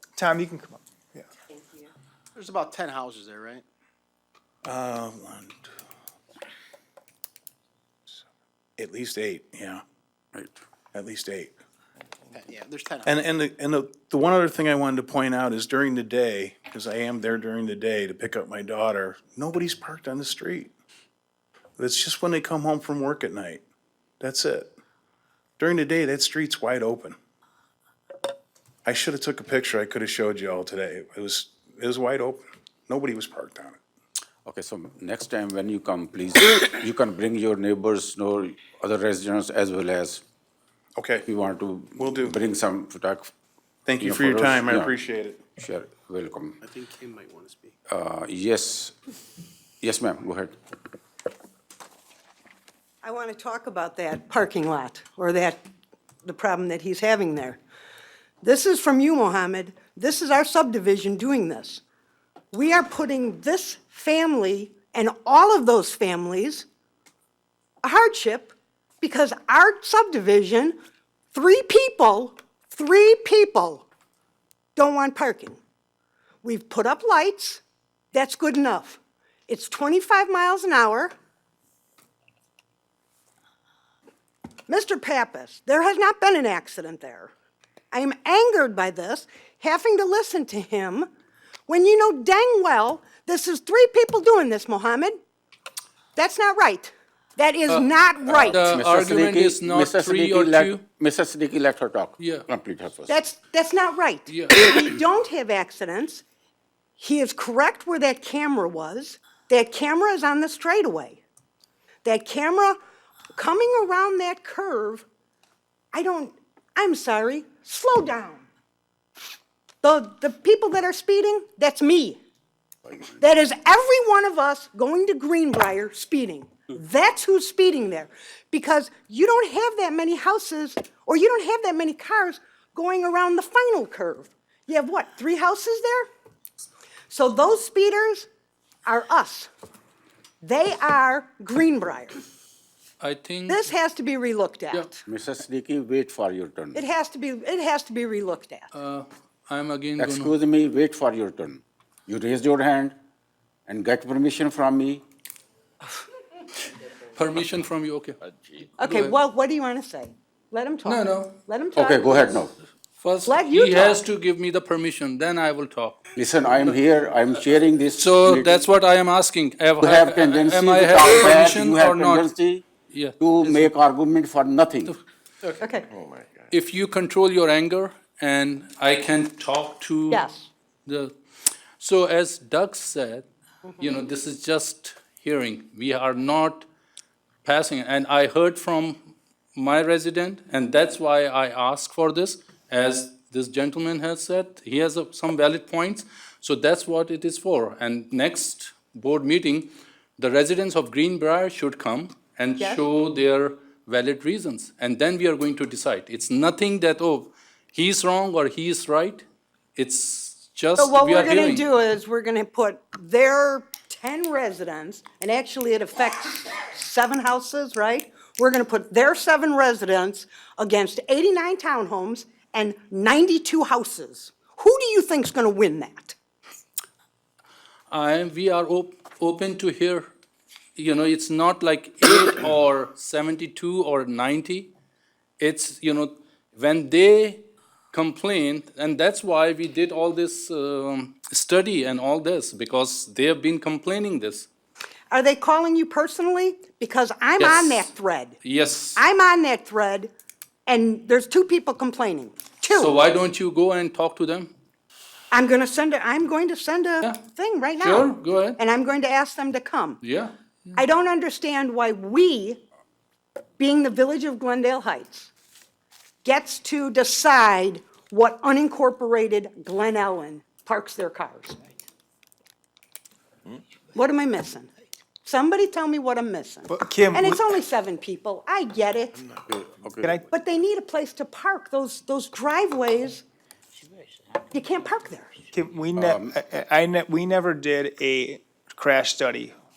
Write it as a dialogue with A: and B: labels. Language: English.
A: Tom, you can come up. Yeah.
B: Thank you.
C: There's about ten houses there, right?
D: Uh, one, two, at least eight, yeah,
E: Right.
D: at least eight.
C: Ten- Yeah, there's ten.
D: And, and, the- and the, the one other thing I wanted to point out is during the day, because I am there during the day to pick up my daughter, nobody's parked on the street. That's just when they come home from work at night. That's it. During the day, that street's wide open. I should have took a picture. I could have showed you all today. It was, it was wide open. Nobody was parked on it.
E: Okay, so next time when you come, please, you can bring your neighbors or other residents as well as
D: Okay,
E: you want to.
D: Will do.
E: Bring some photog,
D: thank you
E: Yeah,
D: for your
E: for us,
D: time. I
E: yeah.
D: appreciate it.
E: sure, welcome.
C: I think Kim might want to speak.
E: Uh, yes, yes, ma'am, go ahead.
F: I want to talk about that parking lot, or that, the problem that he's having there. This is from you, Mohammed. This is our subdivision doing this. We are putting this family and all of those families a hardship because our subdivision, three people, three people don't want parking. We've put up lights, that's good enough. It's 25 miles an hour. Mr. Pappas, there has not been an accident there. I am angered by this, having to listen to him, when you know dang well this is three people doing this, Mohammed. That's not right. That is not right.
G: The
E: Mr.
G: argument
E: Siddiqui-
G: is not
E: Mr.
G: three
E: Siddiqui
G: or
E: let-
G: two.
E: Mr. Siddiqui, let her talk.
G: Yeah.
E: Complete her first.
F: That's, that's not right.
G: Yeah.
F: We don't have accidents. He is correct where that camera was. That camera is on the straightaway. That camera coming around that curve, I don't, I'm sorry, slow down. The, the people that are speeding, that's me. That is every one of us going to Greenbrier speeding. That's who's speeding there. Because you don't have that many houses, or you don't have that many cars going around the final curve. You have what, three houses there? So those speeders are us. They are Greenbrier.
G: I think
F: This has to be relooked at.
E: Mr. Siddiqui, wait for your turn.
F: It has to be, it has to be relooked at.
G: uh, I'm again gonna,
E: Excuse me, wait for your turn. You raised your hand and get permission from me.
G: permission from you, okay.
F: Okay, well, what do you want to say? Let him talk.
G: No, no.
F: Let him talk.
E: Okay, go ahead now.
G: First,
F: Let you
G: he has
F: talk.
G: to give me the permission, then I will talk.
E: Listen, I am here, I am sharing this.
G: So
E: meeting.
G: that's what I am asking. Have,
E: You have tendency
G: am I
E: to talk
G: having
E: back,
G: permission
E: you
G: or
E: have
G: not?
E: tendency
G: Yeah.
E: to make argument for nothing.
F: Okay,
E: Oh
G: If you control your anger and I can talk to
F: yes.
G: the, so as Doug said, you know, this is just hearing. We are not passing, and I heard from my resident, and that's why I asked for this. As this gentleman has said, he has uh, some valid points, so that's what it is for. And next board meeting, the residents of Greenbrier should come and
F: Yes.
G: show their valid reasons, and then we are going to decide. It's nothing that, oh, he's wrong or he's right. It's just
F: So what
G: we are
F: we're gonna
G: hearing.
F: do is, we're gonna put their ten residents, and actually it affects seven houses, right? We're gonna put their seven residents against eighty-nine townhomes and ninety-two houses. Who do you think's gonna win that?
G: I am, we are op- open to hear, you know, it's not like eight or seventy-two or ninety. It's, you know, when they complain, and that's why we did all this, um, study and all this, because they have been complaining this.
F: Are they calling you personally? Because I'm on that
G: Yes.
F: thread.
G: Yes.
F: I'm on that thread, and there's two people complaining.
G: So
F: Two.
G: why don't you go and talk to them?
F: I'm gonna send a, I'm going to send a thing right now.
G: Sure, go ahead.
F: And I'm going to ask them to come.
G: Yeah.
F: I don't understand why we, being the village of Glendale Heights, gets to decide what unincorporated Glen Ellen parks their cars. What am I missing? Somebody tell me what I'm missing.
A: But Kim,
F: And it's
A: we-
F: only seven people, I get it,
A: Can I,
F: but they need a place to park, those, those driveways, you can't park there.
A: Kim, we ne, I- I, ne, we never did a crash study